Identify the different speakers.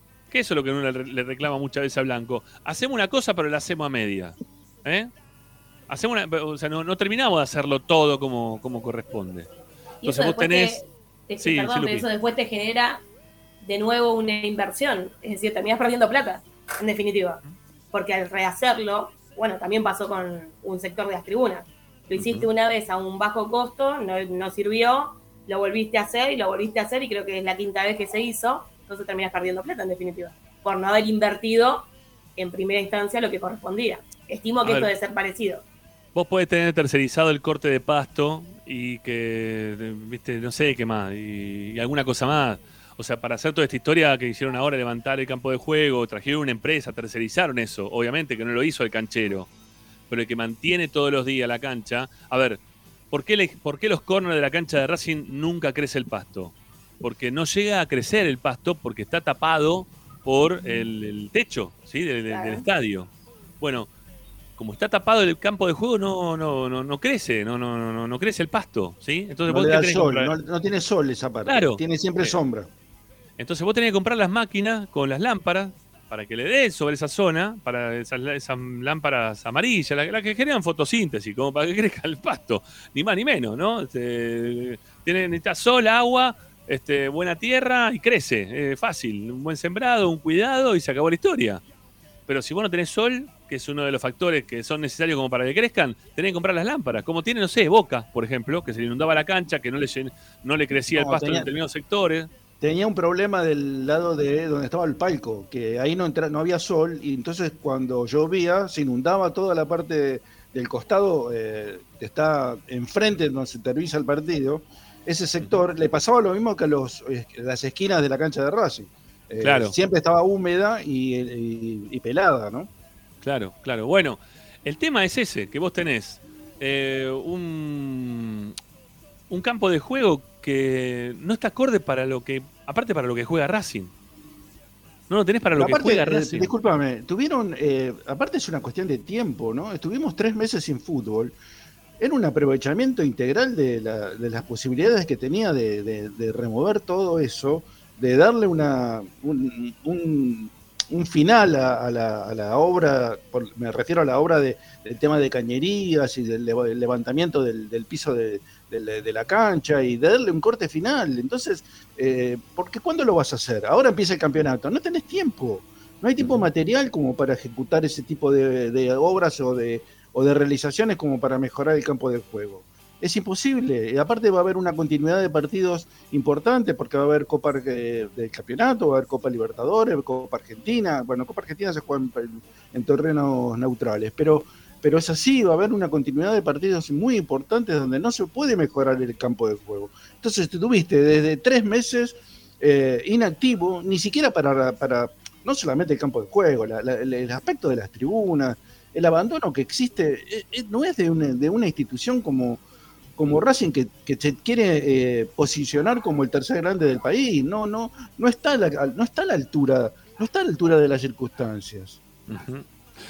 Speaker 1: Que eso es lo que uno le, reclama muchas veces a Blanco. Hacemos una cosa, pero la hacemos a media. ¿Eh? Hacemos una, o sea, no, no terminamos de hacerlo todo como, como corresponde.
Speaker 2: Y
Speaker 1: Entonces vos tenés.
Speaker 2: te- te-
Speaker 1: Sí,
Speaker 2: perdón, pero eso después te genera de nuevo una inversión. Es decir, terminás perdiendo plata, en definitiva. Porque al rehacerlo, bueno, también pasó con un sector de las tribunas. Lo hiciste una vez a un bajo costo, no, no sirvió, lo volviste a hacer y lo volviste a hacer y creo que es la quinta vez que se hizo, entonces terminás perdiendo plata, en definitiva. Por no haber invertido en primera instancia lo que correspondía. Estimo que esto debe ser parecido.
Speaker 1: Vos podés tener tercerizado el corte de pasto y que, viste, no sé qué más, y, y alguna cosa más. O sea, para hacer toda esta historia que hicieron ahora, levantar el campo de juego, trajeron una empresa, tercerizaron eso. Obviamente que no lo hizo el canchero, pero el que mantiene todos los días la cancha. A ver, ¿por qué, le- por qué los corners de la cancha de Racing nunca crece el pasto? Porque no llega a crecer el pasto porque está tapado por el, el techo ¿sí? del, estadio. Bueno, como está tapado el campo de juego, no, no, no, no crece, no, no, no, no crece el pasto, ¿sí? Entonces
Speaker 3: No,
Speaker 1: vos
Speaker 3: le
Speaker 1: qué
Speaker 3: da
Speaker 1: tenés que
Speaker 3: sol, no, no tiene sol esa parte.
Speaker 1: Claro.
Speaker 3: Tiene siempre sombra.
Speaker 1: Entonces vos tenés que comprar las máquinas con las lámparas para que le dé sobre esa zona, para esas, esas lámparas amarillas, las las que generan fotosíntesis, como para que crezca el pasto, ni más ni menos, ¿no? Este, tiene, necesita sol, agua, este, buena tierra y crece, eh, fácil, un buen sembrado, un cuidado y se acabó la historia. Pero si vos no tenés sol, que es uno de los factores que son necesarios como para que crezcan, tenés que comprar las lámparas. Como tiene, no sé, Boca, por ejemplo, que se le inundaba la cancha, que no le, no le crecía el pasto en determinados sectores.
Speaker 3: Tenía un problema del lado de donde estaba el palco, que ahí no, entra- no había sol y entonces cuando llovía se inundaba toda la parte del costado eh, que está enfrente donde se termina el partido. Ese sector le pasaba lo mismo que a los, eh, las esquinas de la cancha de Racing. Eh,
Speaker 1: Claro.
Speaker 3: Siempre estaba húmeda y, y- y pelada, ¿no?
Speaker 1: Claro, claro. Bueno, el tema es ese, que vos tenés eh, un, un campo de juego que no está acorde para lo que, aparte para lo que juega Racing. No lo tenés para lo que
Speaker 3: aparte,
Speaker 1: juega
Speaker 3: eh,
Speaker 1: Racing.
Speaker 3: discúlpame, tuvieron, eh, aparte es una cuestión de tiempo, ¿no? Estuvimos tres meses sin fútbol. Era un aprovechamiento integral de, la- de las posibilidades que tenía de, de- de remover todo eso, de darle una, un, un- un final a, a la, a la obra, por- me refiero a la obra de- del tema de cañerías y del leva- del levantamiento del, del piso de, la cancha y de darle un corte final. Entonces, eh, porque ¿cuándo lo vas a hacer? Ahora empieza el campeonato, no tenés tiempo, no hay tiempo material como para ejecutar ese tipo de, de obras o de, o de realizaciones como para mejorar el campo de juego. Es imposible, y aparte va a haber una continuidad de partidos importantes porque va a haber Copa eh, del Campeonato, va a haber Copa Libertadores, Copa Argentina, bueno, Copa Argentina se juega en, en terrenos neutrales, pero, pero es así, va a haber una continuidad de partidos muy importantes donde no se puede mejorar el campo de juego. Entonces tú tuviste desde tres meses eh, inactivo, ni siquiera para, para, no solamente el campo de juego, la- el aspecto de las tribunas, el abandono que existe, eh, eh, no es de una, de una institución como, como Racing que, que se quiere eh, posicionar como el tercer grande del país, no, no, no está a la, no está a la altura, no está a la altura de las circunstancias.